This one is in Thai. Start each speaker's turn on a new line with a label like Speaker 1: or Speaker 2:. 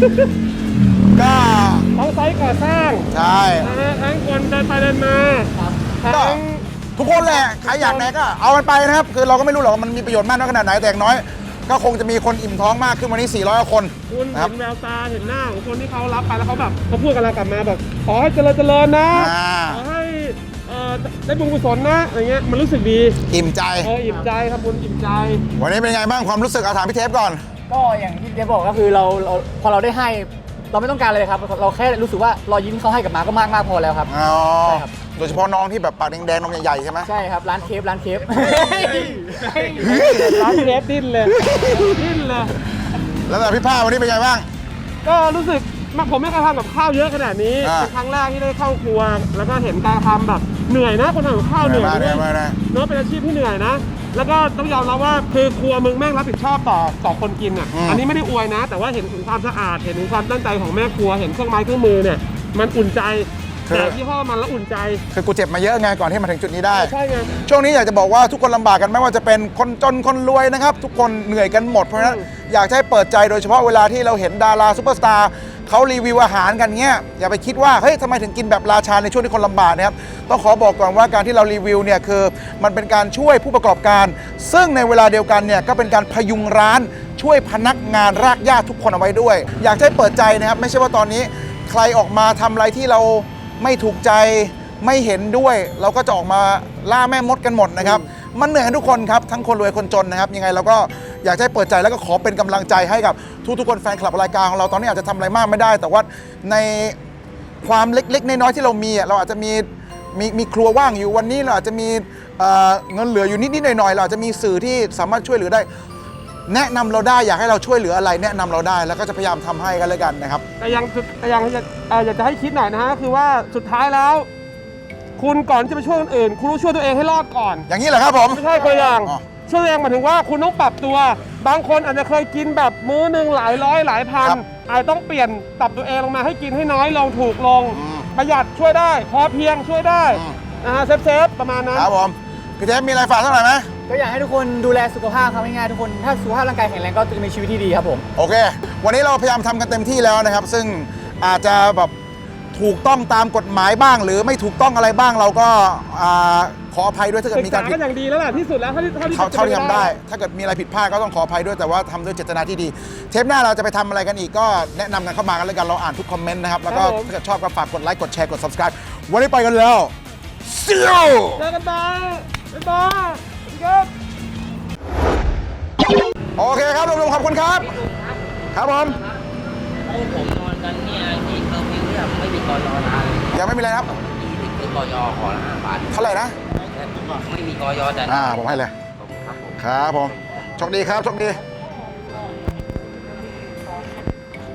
Speaker 1: ก็
Speaker 2: ทั้งไซต์ก่อสร้าง
Speaker 1: ใช่
Speaker 2: นะฮะทั้งคนเดินไปเดินมา
Speaker 1: ก็
Speaker 2: ทั้ง
Speaker 1: ทุกคนแหละใครอยากไหนก็เอามันไปนะครับ คือเราก็ไม่รู้หรอกว่ามันมีประโยชน์มากน้อยขนาดไหนแต่อย่างน้อย ก็คงจะมีคนอิ่มท้องมากขึ้นวันนี้ 400กว่าคน
Speaker 2: คุณ
Speaker 1: นะครับ
Speaker 2: เห็นแววตาเห็นหน้าของคนที่เขารับไปแล้วเขาแบบเขาพูดกับเรากลับมาแบบขอให้เจริญเจริญนะ
Speaker 1: อ่า
Speaker 2: ขอให้เอ่อได้บุญกุศลนะอะไรเงี้ยมันรู้สึกดี
Speaker 1: อิ่มใจ
Speaker 2: เอออิ่มใจทำบุญอิ่มใจ
Speaker 1: วันนี้เป็นไงบ้างความรู้สึกเอาถามพี่เทปก่อน
Speaker 3: ก็อย่างที่เดฟบอกก็คือเราเราพอเราได้ให้ เราไม่ต้องการเลยครับ เราแค่รู้สึกว่ารอยยิ้มที่เขาให้กลับมาก็มากมากพอแล้วครับ
Speaker 1: อ๋อ
Speaker 3: ใช่ครับ
Speaker 1: โดยเฉพาะน้องที่แบบปากแดงๆนมใหญ่ๆใช่ไหม
Speaker 3: ใช่ครับร้านเคฟร้านเคฟ
Speaker 2: ร้านเล็บดิ้นเลยดิ้นเลย
Speaker 1: แล้วแต่พี่ผ้าวันนี้เป็นไงบ้าง
Speaker 2: ก็รู้สึกมาผมไม่เคยทำกับข้าวเยอะขนาดนี้
Speaker 1: อ่า
Speaker 2: เป็นครั้งแรกที่ได้เข้าครัว แล้วก็เห็นการทำแบบเหนื่อยนะคนทำกับข้าวเหนื่อย
Speaker 1: มา
Speaker 2: นะ
Speaker 1: เนี่ยมาเนี่ย
Speaker 2: เนาะเป็นอาชีพที่เหนื่อยนะแล้วก็ต้องยอมรับว่าคือครัวมึงแม่งรับผิดชอบต่อต่อคนกินอะ
Speaker 1: อืม
Speaker 2: อันนี้ไม่ได้อวยนะ แต่ว่าเห็นถึงความสะอาด เห็นถึงความตั้งใจของแม่ครัว เห็นเครื่องไม้เครื่องมือเนี่ย มันอุ่นใจ แต่ยี่ห้อมันแล้วอุ่นใจ
Speaker 1: คือกูเจ็บมาเยอะไงก่อนที่มาถึงจุดนี้ได้
Speaker 2: ใช่ไง
Speaker 1: ช่วงนี้อยากจะบอกว่าทุกคนลำบากกันไม่ว่าจะเป็นคนจนคนรวยนะครับ ทุกคนเหนื่อยกันหมดเพราะฉะนั้น
Speaker 2: อืม
Speaker 1: อยากจะให้เปิดใจโดยเฉพาะเวลาที่เราเห็นดาราซูเปอร์สตาร์เขารีวิวอาหารกันเงี้ยอย่าไปคิดว่าเฮ้ยทำไมถึงกินแบบราชาในช่วงที่คนลำบากนะครับต้องขอบอกก่อนว่าการที่เรารีวิวเนี่ยคือมันเป็นการช่วยผู้ประกอบการ ซึ่งในเวลาเดียวกันเนี่ยก็เป็นการพยุงร้าน ช่วยพนักงานรากหญ้าทุกคนเอาไว้ด้วย อยากจะให้เปิดใจนะครับไม่ใช่ว่าตอนนี้ ใครออกมาทำอะไรที่เรา ไม่ถูกใจไม่เห็นด้วย เราก็จะออกมาล่าแม่มดกันหมดนะครับ มันเหนื่อยกันทุกคนครับ ทั้งคนรวยคนจนนะครับ ยังไงเราก็อยากจะให้เปิดใจแล้วก็ขอเป็นกำลังใจให้กับทุกๆคนแฟนคลับรายการของเราตอนนี้อาจจะทำอะไรมากไม่ได้ แต่ว่าในความเล็กๆน้อยๆที่เรามีอะเราอาจจะมีมีมีครัวว่างอยู่วันนี้เราอาจจะมีเอ่อเงินเหลืออยู่นิดๆหน่อยๆเราอาจจะมีสื่อที่สามารถช่วยเหลือได้ แนะนำเราได้อยากให้เราช่วยเหลืออะไร แนะนำเราได้แล้วก็จะพยายามทำให้กันเลยกันนะครับ
Speaker 2: แต่ยังแต่ยังอยากเอ่ออยากจะให้คิดหน่อยนะฮะคือว่าสุดท้ายแล้ว คุณก่อนที่จะไปช่วยคนอื่น คุณต้องช่วยตัวเองให้รอดก่อน
Speaker 1: อย่างนี้เหรอครับผม
Speaker 2: ไม่ใช่คนอย่าง
Speaker 1: อ๋อ
Speaker 2: ช่วยตัวเองหมายถึงว่าคุณต้องปรับตัว บางคนอาจจะเคยกินแบบมื้อหนึ่งหลายร้อยหลายพัน
Speaker 1: ครับ
Speaker 2: อาจจะต้องเปลี่ยนปรับตัวเองลงมาให้กินให้น้อยลงถูกลง
Speaker 1: อืม
Speaker 2: ประหยัดช่วยได้ พอเพียงช่วยได้
Speaker 1: อืม
Speaker 2: นะฮะเซฟเซฟประมาณนั้น
Speaker 1: ครับผม พี่เทปมีอะไรฝากเท่าไหร่อยไหม
Speaker 3: ก็อยากให้ทุกคนดูแลสุขภาพครับง่ายๆทุกคน ถ้าสุขภาพร่างกายแข็งแรงก็จะมีชีวิตที่ดีครับผม
Speaker 1: โอเค วันนี้เราพยายามทำกันเต็มที่แล้วนะครับ ซึ่งอาจจะแบบถูกต้องตามกฎหมายบ้าง หรือไม่ถูกต้องอะไรบ้างเราก็อ่าขออภัยด้วยถ้าเกิด
Speaker 2: ศึก
Speaker 1: มีกา
Speaker 2: ษาร
Speaker 1: ผิ
Speaker 2: กั
Speaker 1: ด
Speaker 2: นอย่างดีแล้วแหละที่สุดแล้วเท่าที่เท่าที่
Speaker 1: เท่าเท่าที่
Speaker 2: จะ
Speaker 1: ทำได้ ถ้าเกิดมีอะไรผิดพลาดก็ต้องขออภัยด้วยแต่ว่าทำด้วยเจตนาที่ดี เทปหน้าเราจะไปทำอะไรกันอีกก็แนะนำกันเข้ามากันเลยกันเราอ่านทุกคอมเมนต์นะครับ แล้วก็ถ้าเกิดชอบก็ฝากกดไลค์ กดแชร์ กด subscribe วันนี้ไปกันแล้ว See you
Speaker 2: เจอกันบาย บ๊ายบายสวัสดีครับ
Speaker 1: โอเคครับรวมๆขอบคุณครับ ครับผม
Speaker 4: พวกผมนอนกันเนี่ยที่เคอร์ฟิวเนี่ยไม่มีกอยอนะ
Speaker 1: ยังไม่มีอะไรนะครับ
Speaker 4: ที่คือกอยอขอละห้าบาท
Speaker 1: เท่าไหร่นะ
Speaker 4: ไม่มีกอยอแต่
Speaker 1: อ่า ผมให้เลย
Speaker 4: ครับผม
Speaker 1: ครับผมโชคดีครับโชคดี